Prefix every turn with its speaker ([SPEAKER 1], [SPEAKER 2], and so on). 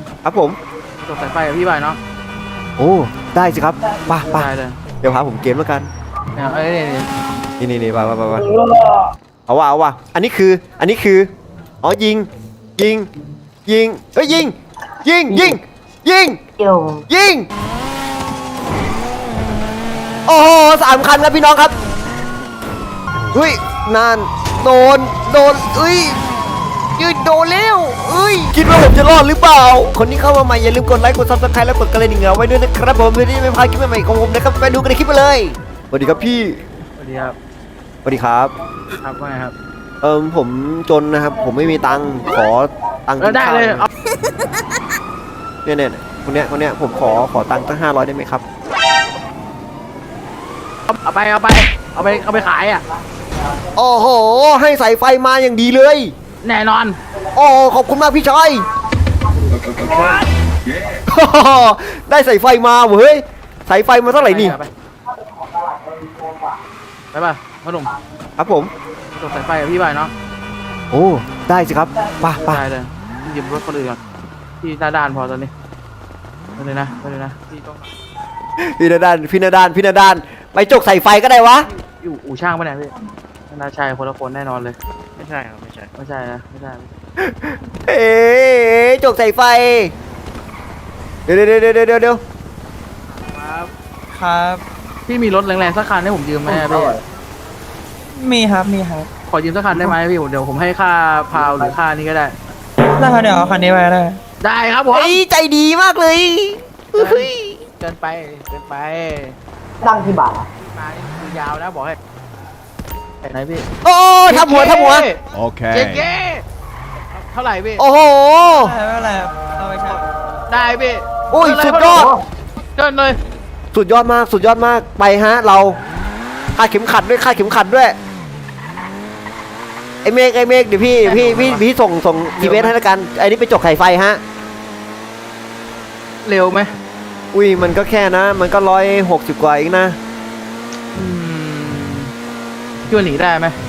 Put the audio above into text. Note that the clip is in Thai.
[SPEAKER 1] ครับผม
[SPEAKER 2] จบสายไฟกับพี่ไปเนาะ
[SPEAKER 1] โอ้ได้สิครับไป่ะป่ะ
[SPEAKER 2] ได้เลย
[SPEAKER 1] เดี๋ยวพาผมเกมแล้วกัน
[SPEAKER 2] เนี่ยเอ้ยนี่นี่
[SPEAKER 1] นี่นี่นี่ไปไปไปไปเอาว่ะเอาว่ะอันนี้คืออันนี้คืออ๋อยิง ยิง ยิงเฮ้ยยิง ยิงยิงยิง
[SPEAKER 3] เกี่ยว
[SPEAKER 1] ยิง โอ้โหสามคันครับพี่น้องครับเฮ้ยนานโดน โดนเอ้ย ยืดโดนแล้วเอ้ย คิดว่าผมจะรอดหรือเปล่า คนที่เข้ามาใหม่อย่าลืมกดไลค์กดซับสไครต์และกดกระดิ่งเอาไว้ด้วยนะครับผมเพื่อที่จะไม่พลาดคลิปใหม่ๆของผมนะครับไปดูกันในคลิปไปเลยสวัสดีครับพี่
[SPEAKER 2] สวัสดีครับ
[SPEAKER 1] สวัสดีครับ
[SPEAKER 2] ครับว่าไงครับ
[SPEAKER 1] เอิมผมจนนะครับ ผมไม่มีตังค์ขอตังค์
[SPEAKER 2] เออได้เลยเอา
[SPEAKER 1] เนี่ยเนี่ยคนเนี้ยคนเนี้ยผมขอขอตังค์ตั้งห้าร้อยได้ไหมครับ
[SPEAKER 2] เอาไปเอาไปเอาไปเอาไปขายอะ
[SPEAKER 1] โอ้โห ให้สายไฟมาอย่างดีเลย
[SPEAKER 2] แน่นอน
[SPEAKER 1] โอ้ขอบคุณมากพี่ชายได้สายไฟมาเว้ยสายไฟมาเท่าไหร่นี่
[SPEAKER 2] ไปไปป่ะพ่อหนุ่ม
[SPEAKER 1] ครับผม
[SPEAKER 2] จบสายไฟกับพี่ไปเนาะ
[SPEAKER 1] โอ้ได้สิครับไป่ะป่ะ
[SPEAKER 2] ได้เลยยืมรถคนอื่นก่อนพี่หน้าด้านพอตอนนี้ไปเลยนะไปเลยนะพี่ต้อง
[SPEAKER 1] พี่นาดานพี่นาดานพี่นาดานไปจกสายไฟก็ได้วะ
[SPEAKER 2] อยู่อู่ช่างปะเนี่ยพี่ไม่ น่าใช่คนละคนแน่นอนเลย
[SPEAKER 4] ไม่ใช่ครับไม่ใช่
[SPEAKER 2] ไม่ใช่นะ ไม่ใช่
[SPEAKER 1] เอ๊ะจกสายไฟ เดี๋ยวเดี๋ยวเดี๋ยวเดี๋ยวเดี๋ยว
[SPEAKER 2] ครับ
[SPEAKER 4] ครับ
[SPEAKER 2] พี่มีรถแรงๆสักคันให้ผมยืมไหมอะพี่
[SPEAKER 4] มีครับ มีครับ
[SPEAKER 2] ขอยืมสักคันได้ไหมพี่ผมเดี๋ยวผมให้ค่าพาวหรือค่านี้ก็ได้
[SPEAKER 4] ได้ครับเดี๋ยวเอาคันนี้ไปได้
[SPEAKER 2] ได้ครับผม
[SPEAKER 1] เฮ้ยใจดีมากเลยเฮ้ย
[SPEAKER 2] เกินไปเกินไป
[SPEAKER 3] ตั้งที่บาทอะ
[SPEAKER 2] มานี่คือยาวนะบอกให้ ไหนพี่
[SPEAKER 1] โอ้ทับหัวทับหัว
[SPEAKER 2] เจ๊
[SPEAKER 5] Okay.
[SPEAKER 2] เจ๊เท่าไหร่พี่
[SPEAKER 1] โอ้โห
[SPEAKER 4] ไม่เป็นไรครับเอาไปใช้
[SPEAKER 2] ได้พี่
[SPEAKER 1] โอ้ย
[SPEAKER 2] เกินเล
[SPEAKER 1] สุดยอด
[SPEAKER 2] เกินเลย
[SPEAKER 1] สุดยอดมาก สุดยอดมาก ไปฮะ เราคาดเข็มขัดด้วยคาดเข็มขัดด้วย ไอเมฆไอเมฆเดี๋ยวพี่พี่พี่พี่ส่งส่งทีเวสให้ละกันไอ้นี่ไปจกไข่ไฟฮะ
[SPEAKER 2] เร็วไหม
[SPEAKER 1] อุ้ยมันก็แค่นะ มันก็ร้อยหกสิบกว่าเองนะ
[SPEAKER 2] อืม พี่ว่าหนีได้ไหม